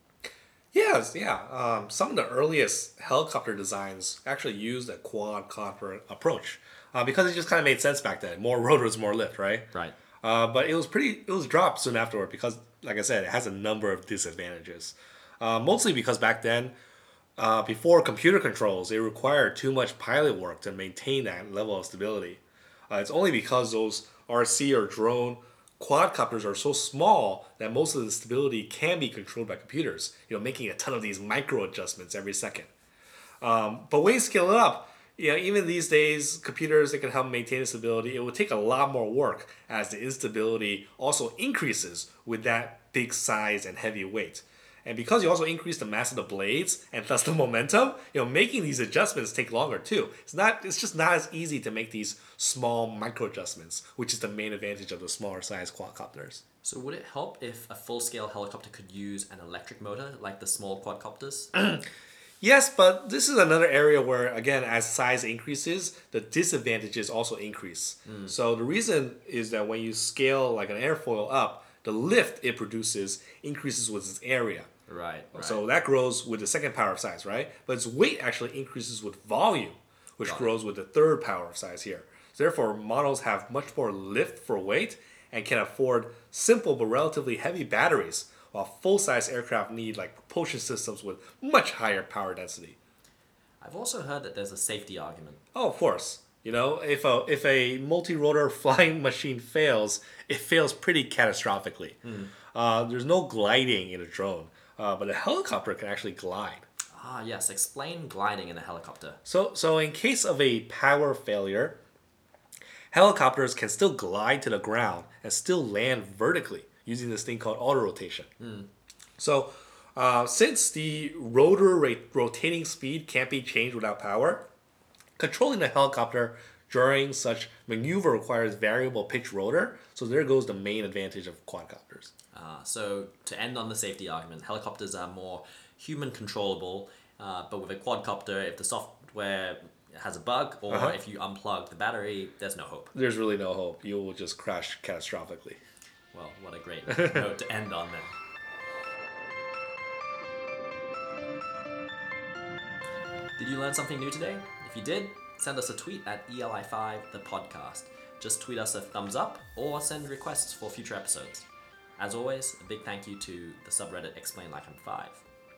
Yes, yeah. Um, some of the earliest helicopter designs actually used a quadcopter approach uh, because it just kind of made sense back then. More rotors, more lift, right? Right. Uh, but it was pretty. It was dropped soon afterward because, like I said, it has a number of disadvantages. Uh, mostly because back then, uh, before computer controls, it required too much pilot work to maintain that level of stability. Uh, it's only because those RC or drone quadcopters are so small that most of the stability can be controlled by computers. You know, making a ton of these micro adjustments every second. Um, but when you scale it up, you know, even these days, computers that can help maintain the stability, it will take a lot more work as the instability also increases with that big size and heavy weight. And because you also increase the mass of the blades and thus the momentum, you know, making these adjustments take longer too. It's not it's just not as easy to make these small micro adjustments, which is the main advantage of the smaller size quadcopters. So would it help if a full-scale helicopter could use an electric motor like the small quadcopters? Yes, but this is another area where, again, as size increases, the disadvantages also increase. Hmm. So the reason is that when you scale like an airfoil up, the lift it produces increases with its area. Right. right. So that grows with the second power of size, right? But its weight actually increases with volume, which Got it. grows with the third power of size here. So Therefore, models have much more lift for weight and can afford simple but relatively heavy batteries, while full-size aircraft need like propulsion systems with much higher power density. I've also heard that there's a safety argument. Oh, of course. You know, if a if a multi-rotor flying machine fails, it fails pretty catastrophically. Uh, there's no gliding in a drone, uh, but a helicopter can actually glide. Ah, yes. Explain gliding in a helicopter. So, so in case of a power failure, helicopters can still glide to the ground and still land vertically using this thing called auto rotation. So, uh, since the rotor rate, rotating speed can't be changed without power, controlling the helicopter during such maneuver requires variable pitch rotor. So there goes the main advantage of quadcopters. Uh, so to end on the safety argument, helicopters are more human controllable, uh, but with a quadcopter, if the software has a bug or Uh-huh. if you unplug the battery, there's no hope. There's really no hope. You will just crash catastrophically. Well, what a great note to end on then. Did you learn something new today? If you did, send us a tweet at E ELI5 the podcast. Just tweet us a thumbs up or send requests for future episodes. As always, a big thank you to the subreddit Explain Like I'm 5.